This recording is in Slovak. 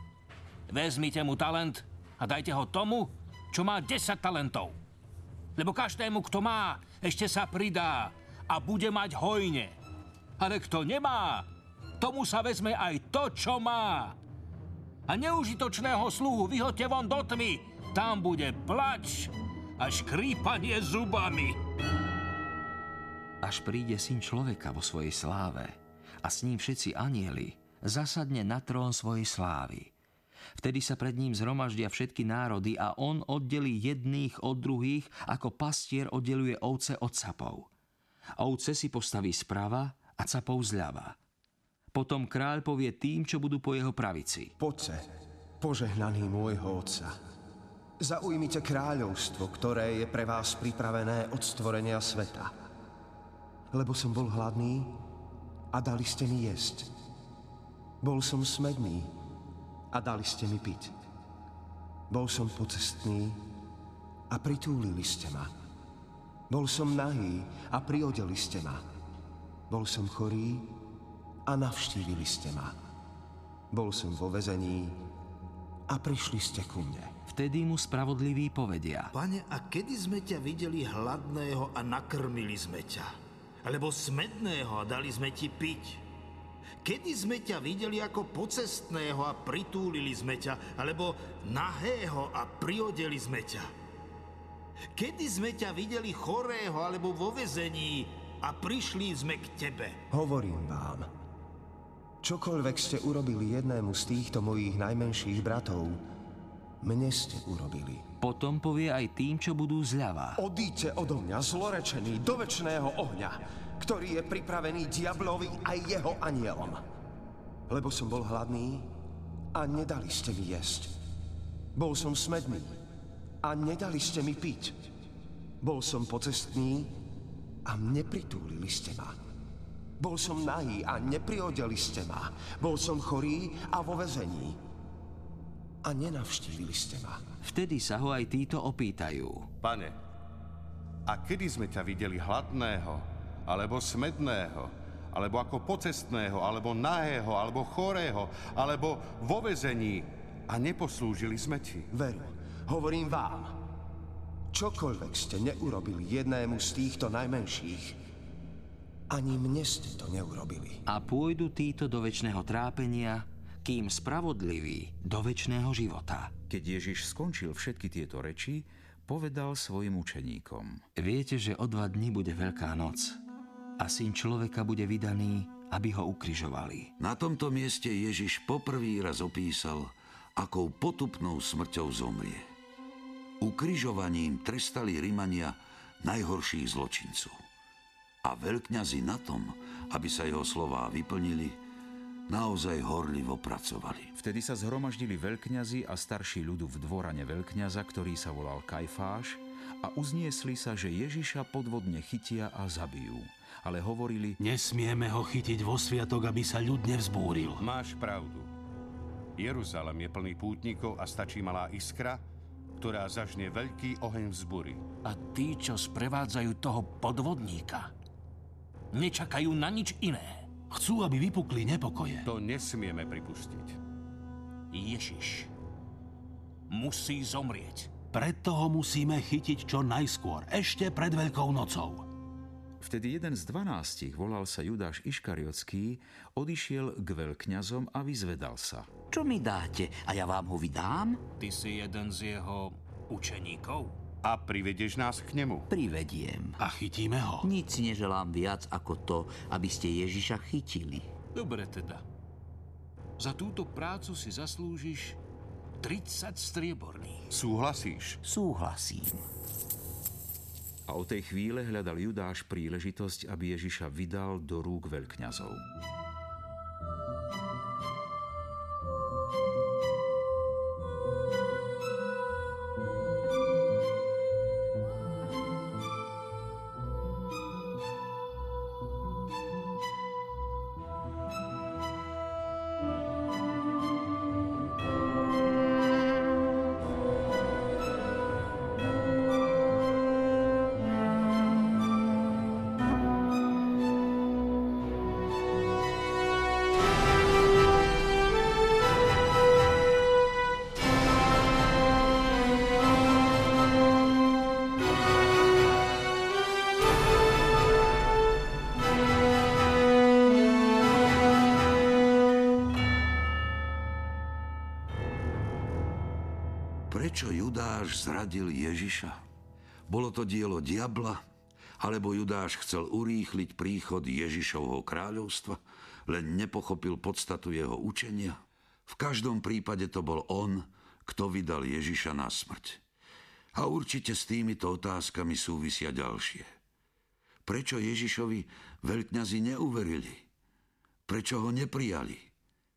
Vezmite mu talent a dajte ho tomu, čo má 10 talentov. Lebo každému, kto má, ešte sa pridá a bude mať hojne. Ale kto nemá, tomu sa vezme aj to, čo má. A neužitočného sluhu vyhoďte von do tmy. Tam bude plač a škrípanie zubami. Až príde syn človeka vo svojej sláve a s ním všetci anieli, zasadne na trón svojej slávy. Vtedy sa pred ním zhromaždia všetky národy a on oddelí jedných od druhých, ako pastier oddeluje ovce od sapov. Ovce si postaví sprava a capov zľava. Potom kráľ povie tým, čo budú po jeho pravici. Poďte, požehnaný môjho otca. Zaujmite kráľovstvo, ktoré je pre vás pripravené od stvorenia sveta. Lebo som bol hladný a dali ste mi jesť. Bol som smedný a dali ste mi piť. Bol som pocestný a pritúlili ste ma. Bol som nahý a priodeli ste ma. Bol som chorý a navštívili ste ma. Bol som vo vezení a prišli ste ku mne. Vtedy mu spravodliví povedia. Pane, a kedy sme ťa videli hladného a nakrmili sme ťa? Alebo smedného a dali sme ti piť? Kedy sme ťa videli ako pocestného a pritúlili sme ťa? Alebo nahého a priodeli sme ťa? Kedy sme ťa videli chorého alebo vo vezení a prišli sme k tebe? Hovorím vám, čokoľvek ste urobili jednému z týchto mojich najmenších bratov, mne ste urobili. Potom povie aj tým, čo budú zľava. Odíďte odo mňa, zlorečený, do večného ohňa, ktorý je pripravený diablovi aj jeho anielom. Lebo som bol hladný a nedali ste mi jesť. Bol som smedný a nedali ste mi piť. Bol som pocestný a nepritúlili ste ma. Bol som nahý a nepriodeli ste ma. Bol som chorý a vo vezení. A nenavštívili ste ma. Vtedy sa ho aj títo opýtajú. Pane, a kedy sme ťa videli hladného, alebo smedného, alebo ako pocestného, alebo nahého, alebo chorého, alebo vo vezení a neposlúžili sme ti? Veru, Hovorím vám, čokoľvek ste neurobili jednému z týchto najmenších, ani mne ste to neurobili. A pôjdu títo do väčšného trápenia, kým spravodlivý do väčšného života. Keď Ježiš skončil všetky tieto reči, povedal svojim učeníkom. Viete, že o dva dní bude Veľká noc a syn človeka bude vydaný, aby ho ukrižovali. Na tomto mieste Ježiš poprvý raz opísal, akou potupnou smrťou zomrie. Ukrižovaním trestali Rimania najhorších zločincov. A veľkňazi na tom, aby sa jeho slová vyplnili, naozaj horlivo pracovali. Vtedy sa zhromaždili veľkňazi a starší ľudu v dvorane veľkňaza, ktorý sa volal Kajfáš, a uzniesli sa, že Ježiša podvodne chytia a zabijú. Ale hovorili, Nesmieme ho chytiť vo sviatok, aby sa ľud nevzbúril. Máš pravdu. Jeruzalem je plný pútnikov a stačí malá iskra, ktorá zažne veľký oheň vzbury. A tí, čo sprevádzajú toho podvodníka, nečakajú na nič iné. Chcú, aby vypukli nepokoje. To nesmieme pripustiť. Ježiš musí zomrieť. Preto ho musíme chytiť čo najskôr, ešte pred Veľkou nocou. Vtedy jeden z dvanástich, volal sa Judáš Iškariotský, odišiel k veľkňazom a vyzvedal sa. Čo mi dáte a ja vám ho vydám? Ty si jeden z jeho učeníkov? A privedeš nás k nemu? Privediem. A chytíme ho? Nic neželám viac ako to, aby ste Ježiša chytili. Dobre teda. Za túto prácu si zaslúžiš 30 strieborných. Súhlasíš? Súhlasím. A od tej chvíle hľadal Judáš príležitosť, aby Ježiša vydal do rúk veľkňazov. Judáš zradil Ježiša? Bolo to dielo diabla? Alebo Judáš chcel urýchliť príchod Ježišovho kráľovstva, len nepochopil podstatu jeho učenia? V každom prípade to bol on, kto vydal Ježiša na smrť. A určite s týmito otázkami súvisia ďalšie. Prečo Ježišovi veľkňazi neuverili? Prečo ho neprijali?